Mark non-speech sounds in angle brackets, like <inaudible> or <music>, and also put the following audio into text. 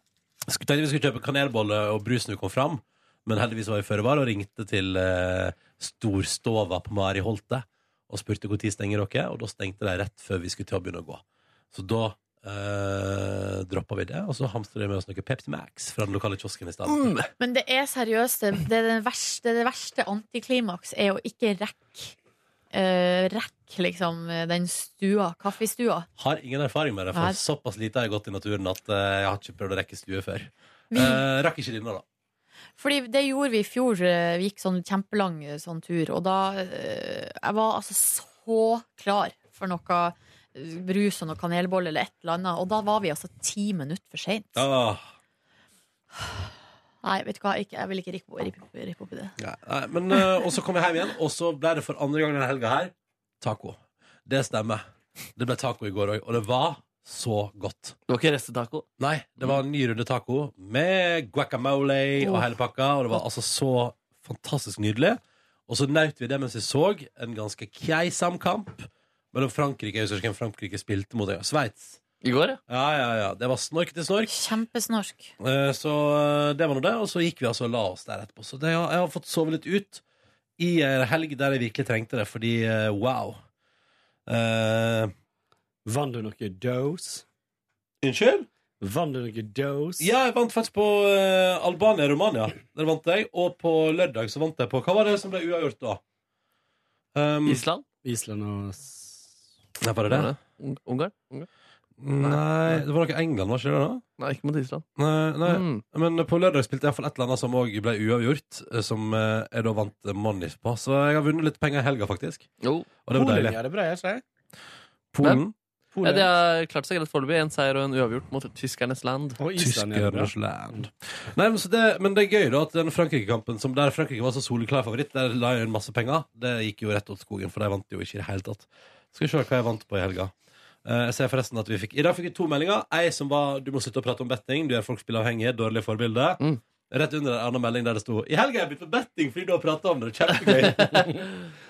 Skulle tenkte vi skulle kjøpe kanelbolle og brus når vi kom fram, men heldigvis var vi føre var og ringte til eh, storstova på Mari Holte og spurte når stenger dere, og da stengte de rett før vi skulle til å begynne å gå. Så da eh, droppa vi det, og så hamstra vi med oss noe Pepsi Max fra den lokale kiosken i stedet. Men det er seriøst. Det, det, er den verste, det verste antiklimaks er å ikke rekke eh, rekke liksom den stua, kaffestua. Har ingen erfaring med det, Nei. for såpass lite har jeg gått i naturen at eh, jeg har ikke prøvd å rekke stue før. Vi- Eh, rakk ikke denne, da. Fordi det gjorde vi i fjor. eh, Vi gikk sånn kjempelang eh, sånn tur. Og da eh, Jeg var altså så klar for noe eh, brus og noe kanelbolle eller et eller annet. Og da var vi altså ti minutter for seint. Ah, Nei, vet du hva, ikke, jeg vil ikke rippe ripp, ripp opp i det. nei, nei, men, eh, og så kom jeg hjem igjen, og så ble det for andre gang denne helga her taco. Det stemmer. Det ble taco i går òg, og det var så godt. Det var ikke restetaco. Nei, det var en ny runde taco med guacamole og hele pakka, og det var altså så fantastisk nydelig. Og så nøt vi det mens vi så en ganske keisam kamp mellom Frankrike Jeg husker ikke hvem Frankrike spilte mot, ja, Sveits. I går, ja. Ja, ja, ja. Det var snork til snork. Kjempesnork. Eh, Så eh, det var nå det, og så gikk vi altså og la oss der etterpå. Så det, jeg har fått sove litt ut i en helg der jeg virkelig trengte det, fordi eh, wow. Eh, Vant du noe dose? unnskyld? Vant du noen dose? Ja, jeg vant faktisk på eh, Albania-Romania. Der vant jeg. Og på lørdag så vant jeg på Hva var det som ble uavgjort da? Um, Island? Island og Nei, var det det? Ung- Ungarn? Ungarn? Nei, det var noe England, var ikke det da? Nei, ikke mot Island. Nei, nei. Mm. Men på lørdag spilte jeg iallfall et eller annet som òg ble uavgjort, eh, som eh, jeg da vant eh, money på. Så jeg har vunnet litt penger i helga, faktisk. Jo. Og det var deilig. gjør det bra, jeg ser. Polen, Ja, de har klart seg greit foreløpig. En seier og en uavgjort mot tyskernes <laughs> land. Og Island gjør det bra. tyskernes land. Nei, men, så det, men det er gøy, da, at den Frankrike-kampen, som der Frankrike var så soleklar favoritt, der la jeg inn masse penger. Det gikk jo rett åt skogen, for de vant jo ikke i det hele tatt. Skal vi se hva jeg vant på i helga. Eh, Jeg ser forresten at vi fikk I dag fikk vi to meldinger. Ei som var 'Du må slutte å prate om betting. Du gjør folk spilleavhengige. Dårlig forbilde'. Mm. Rett under en annen melding der det sto 'I helga har jeg begynt med betting fordi du har prata om det'. <laughs> Kjempegøy.